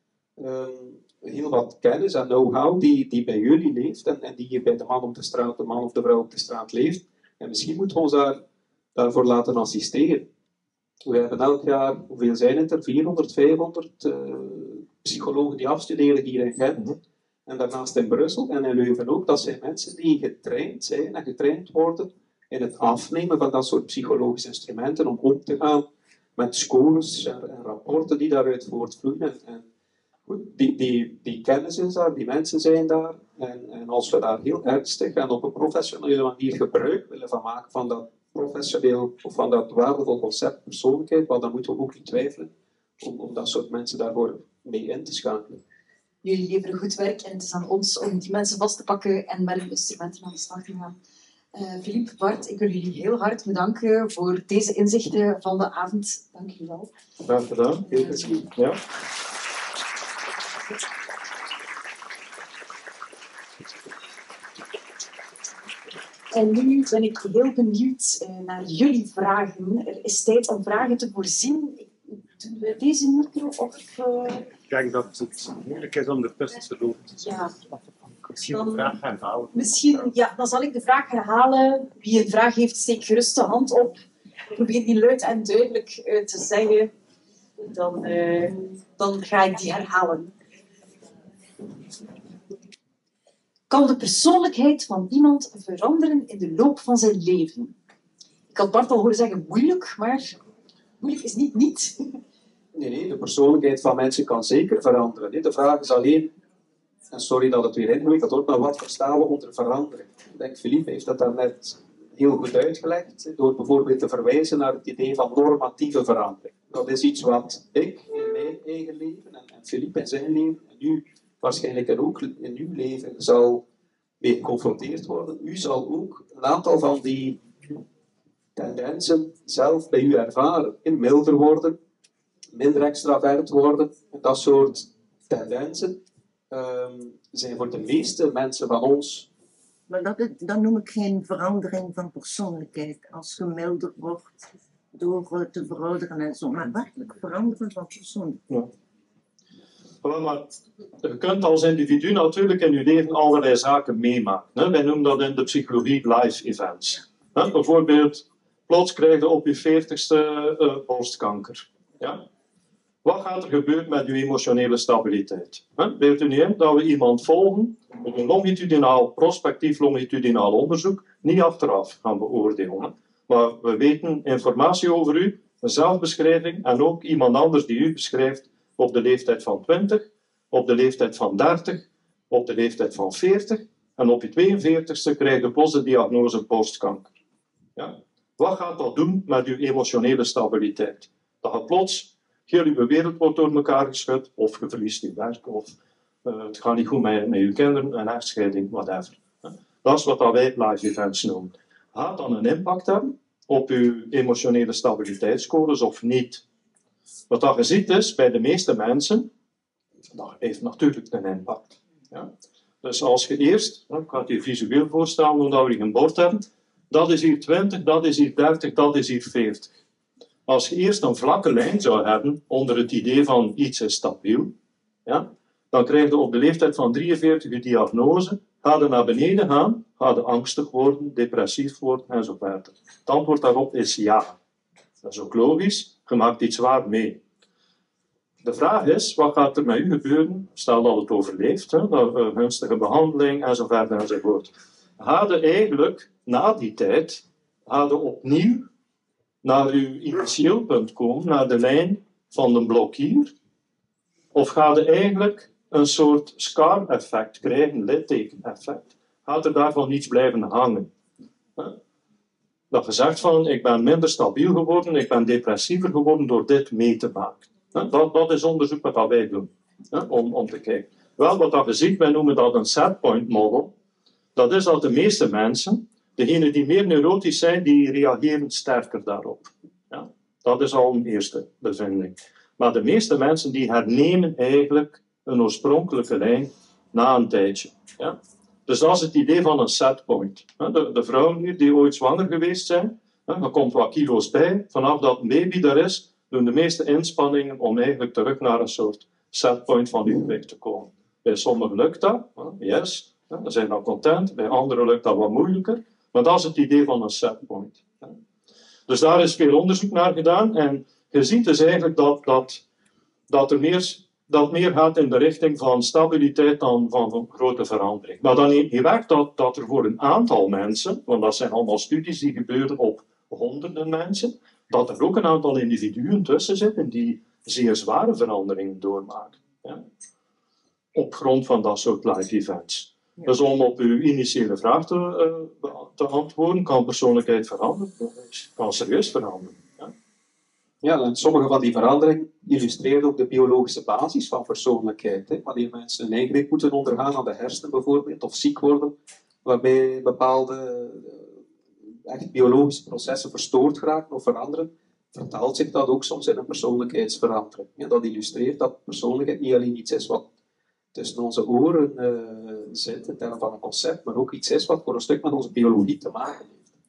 um, heel wat kennis en know-how die, die bij jullie leeft en, en die je bij de man op de straat, de man of de vrouw op de straat leeft. En misschien moeten we ons daar daarvoor laten assisteren. We hebben elk jaar, hoeveel zijn het er? 400, 500 uh, psychologen die afstuderen hier in Gent. Mhm. En daarnaast in Brussel en in Leuven ook. Dat zijn mensen die getraind zijn en getraind worden in het afnemen van dat soort psychologische instrumenten om om te gaan met scores en, rapporten die daaruit voortvloeien. En, goed, die, die, die kennis is daar, die mensen zijn daar. En, en als we daar heel ernstig en op een professionele manier gebruik willen van maken van dat professioneel of van dat waardevol concept persoonlijkheid, dan moeten we ook niet twijfelen om, om dat soort mensen daarvoor mee in te schakelen. Jullie leveren goed werk en het is aan ons om die mensen vast te pakken en met hun instrumenten aan de slag te gaan. Filip, uh, Bart, ik wil jullie heel hard bedanken voor deze inzichten van de avond. Dank jullie wel. Graag gedaan. Heel Ja. En nu ben ik heel benieuwd uh, naar jullie vragen. Er is tijd om vragen te voorzien. Doen we deze micro of... Uh... Ik denk dat het moeilijk is om ertussen te lopen. Ja. Misschien de vraag herhalen. Misschien, ja, dan zal ik de vraag herhalen. Wie een vraag heeft, steek gerust de hand op. Probeer die luid en duidelijk uh, te zeggen. Dan, uh, dan ga ik die herhalen. Kan de persoonlijkheid van iemand veranderen in de loop van zijn leven? Ik had Bart al horen zeggen moeilijk, maar moeilijk is niet niet. Nee, nee, de persoonlijkheid van mensen kan zeker veranderen. De vraag is alleen, en sorry dat het weer ingewikkeld wordt, maar wat verstaan we onder verandering? Ik denk, Philippe heeft dat daarnet heel goed uitgelegd, door bijvoorbeeld te verwijzen naar het idee van normatieve verandering. Dat is iets wat ik in mijn eigen leven en, Philippe in zijn leven, en waarschijnlijk ook in uw leven zal mee geconfronteerd worden. U zal ook een aantal van die tendensen zelf bij u ervaren. In milder worden, minder extravert worden, dat soort tendensen um, zijn voor de meeste mensen van ons. Maar dat, dat noem ik geen verandering van persoonlijkheid. Als je milder wordt door te verouderen en zo. Maar werkelijk veranderen van persoonlijkheid. Ja. Maar je kunt als individu natuurlijk in je leven allerlei zaken meemaken. Wij noemen dat in de psychologie life events. Bijvoorbeeld, plots krijg je op je veertigste uh, borstkanker. Ja? Wat gaat er gebeuren met uw emotionele stabiliteit? Beeld u niet dat we iemand volgen op een longitudinaal, prospectief longitudinaal onderzoek, niet achteraf gaan beoordelen. Maar we weten informatie over u, een zelfbeschrijving en ook iemand anders die u beschrijft op de leeftijd van 20, op de leeftijd van 30, op de leeftijd van 40 en op je 42ste krijg je plots de diagnose borstkanker. Ja? Wat gaat dat doen met uw emotionele stabiliteit? Dat gaat plots heel uw wereld wordt door elkaar geschud, of je verliest je werk, of uh, het gaat niet goed met, met je kinderen, een echtscheiding, whatever. Dat is wat wij live events noemen. Gaat dan een impact hebben op uw emotionele stabiliteitsscores of niet? Wat je ziet is, bij de meeste mensen, dat heeft natuurlijk een impact. Ja? Dus als je eerst, ik ga het je visueel voorstellen hoe we een bord hebben, dat is hier 20, dat is hier 30, dat is hier 40. Als je eerst een vlakke lijn zou hebben onder het idee van iets is stabiel, ja, dan krijg je op de leeftijd van 43 de diagnose, ga je naar beneden gaan, ga je angstig worden, depressief worden en zo verder. Het antwoord daarop is ja. Dat is ook logisch, maakt iets waar mee. De vraag is, wat gaat er met u gebeuren? Stel dat het overleeft, hè, dat, uh, gunstige behandeling en zo verder enzovoort. Ga je eigenlijk na die tijd, ga je opnieuw naar uw initieel punt komen, naar de lijn van de blok hier? Of gaat er eigenlijk een soort scar-effect krijgen, litteken-effect? Gaat er daarvan niets blijven hangen? Dat gezegd van, ik ben minder stabiel geworden, ik ben depressiever geworden door dit mee te maken. Dat, dat is onderzoek wat wij doen, om, om te kijken. Wel, wat dat je ziet, wij noemen dat een setpoint model. Dat is dat de meeste mensen Degenen die meer neurotisch zijn, die reageren sterker daarop. Ja, dat is al een eerste bevinding. Maar de meeste mensen die hernemen eigenlijk een oorspronkelijke lijn na een tijdje. Ja? Dus dat is het idee van een setpoint. De, de vrouwen hier die ooit zwanger geweest zijn, er komt wat kilo's bij. Vanaf dat baby daar is, doen de meeste inspanningen om eigenlijk terug naar een soort setpoint van uw gewicht te komen. Bij sommigen lukt dat, yes, ze zijn dan content. Bij anderen lukt dat wat moeilijker. Maar dat is het idee van een setpoint. Dus daar is veel onderzoek naar gedaan. En je ziet dus eigenlijk dat, dat, dat er meer, dat meer gaat in de richting van stabiliteit dan van, grote verandering. Maar dan werkt dat, dat er voor een aantal mensen, want dat zijn allemaal studies die gebeuren op honderden mensen, dat er ook een aantal individuen tussen zitten die zeer zware veranderingen doormaken. Ja? Op grond van dat soort live events. Dus om op uw initiële vraag te, uh, te antwoorden, kan persoonlijkheid veranderen? Kan serieus veranderen. Ja? ja, en sommige van die veranderingen illustreren ook de biologische basis van persoonlijkheid. Hè? Wanneer mensen een ingreep moeten ondergaan aan de hersenen bijvoorbeeld, of ziek worden, waarbij bepaalde uh, echt biologische processen verstoord geraken of veranderen, vertaalt zich dat ook soms in een persoonlijkheidsverandering. Ja, dat illustreert dat persoonlijkheid niet alleen iets is wat tussen onze oren uh, zit, in termen van een concept, maar ook iets is wat voor een stuk met onze biologie te maken heeft.